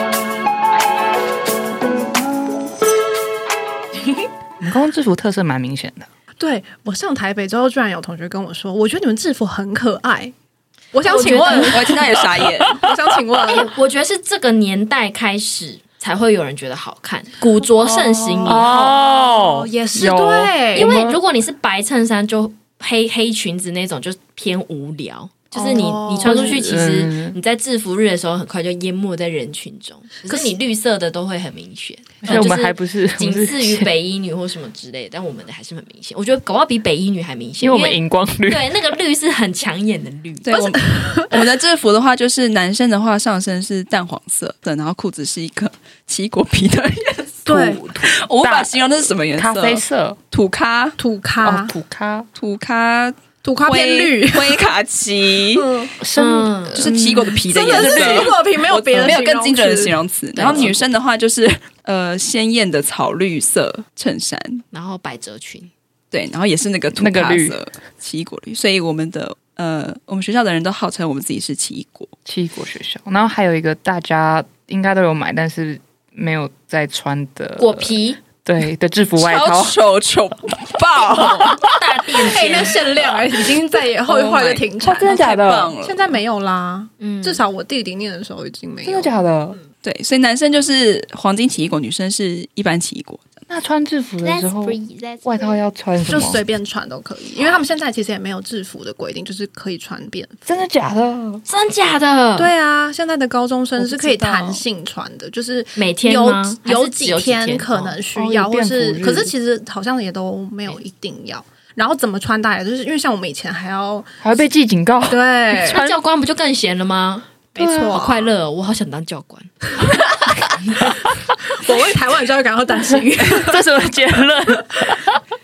你公共制服特色蛮明显的，对我上台北之后，居然有同学跟我说，我觉得你们制服很可爱。我想我请觉得问，哦我听到也傻眼。 我想请问，哎、我觉得是这个年代开始才会有人觉得好看，古着盛行以后，哦 哦，也是有对，因为如果你是白衬衫就黑黑裙子那种，就偏无聊。就是你，哦你穿出去，其实嗯你在制服日的时候，很快就淹没在人群中。可是你绿色的都会很明显，所以我就们还不是仅次于，我们是北一女或什么之类的，但我们的还是很明显。我觉得搞不好比北一女还明显，因为我们荧光绿，对那个绿是很抢眼的绿。对，我们我们的制服的话，就是男生的话，上身是淡黄色的，然后裤子是一个奇异果皮的颜色，对 我无法形容那是什么颜色，咖啡色，土咖土哦咖，，土咖，土咖土咖偏灰，绿灰卡 其，嗯，深嗯就是奇异果的皮的真颜的色。是苹果皮，没有别的，没有更精准的形。容词。然后女生的话就是呃鲜艳的草绿色衬衫，然后百褶裙，对，然后也是那个土那个咖绿色奇异果绿，所以我们的呃我们学校的人都号称我们自己是奇异果，奇异果学校，然后还有一个大家应该都有买，但是没有在穿的果，皮对的制服外套哦超，丑丑爆，大垫哎，肩那，限量哎，已经再也后 Oh my 后来就停产 了，真的假的太棒了现在没有啦。嗯至少我弟弟念的时候已经没有。真的假的？对，所以男生就是黄金奇异果，女生是一般奇异果。那穿制服的 Let's 时候， breathe, let's 外套要穿什就么？随便穿都可以，因为他们现在其实也没有制服的规定，就是可以穿便服。真的假的？真假的？，对啊，现在的高中生是可以我不知道弹性穿的，就是每天有吗还是有只有几天天可能需要，哦有或便服是日可是其实好像也都没有一定要。然后怎么穿戴，就是因为像我们以前还要还会被记警告？对，那教官不就更闲了吗？没错，好快乐哦，我好想当教官。 我为台湾教育感到担 心。这什么结论？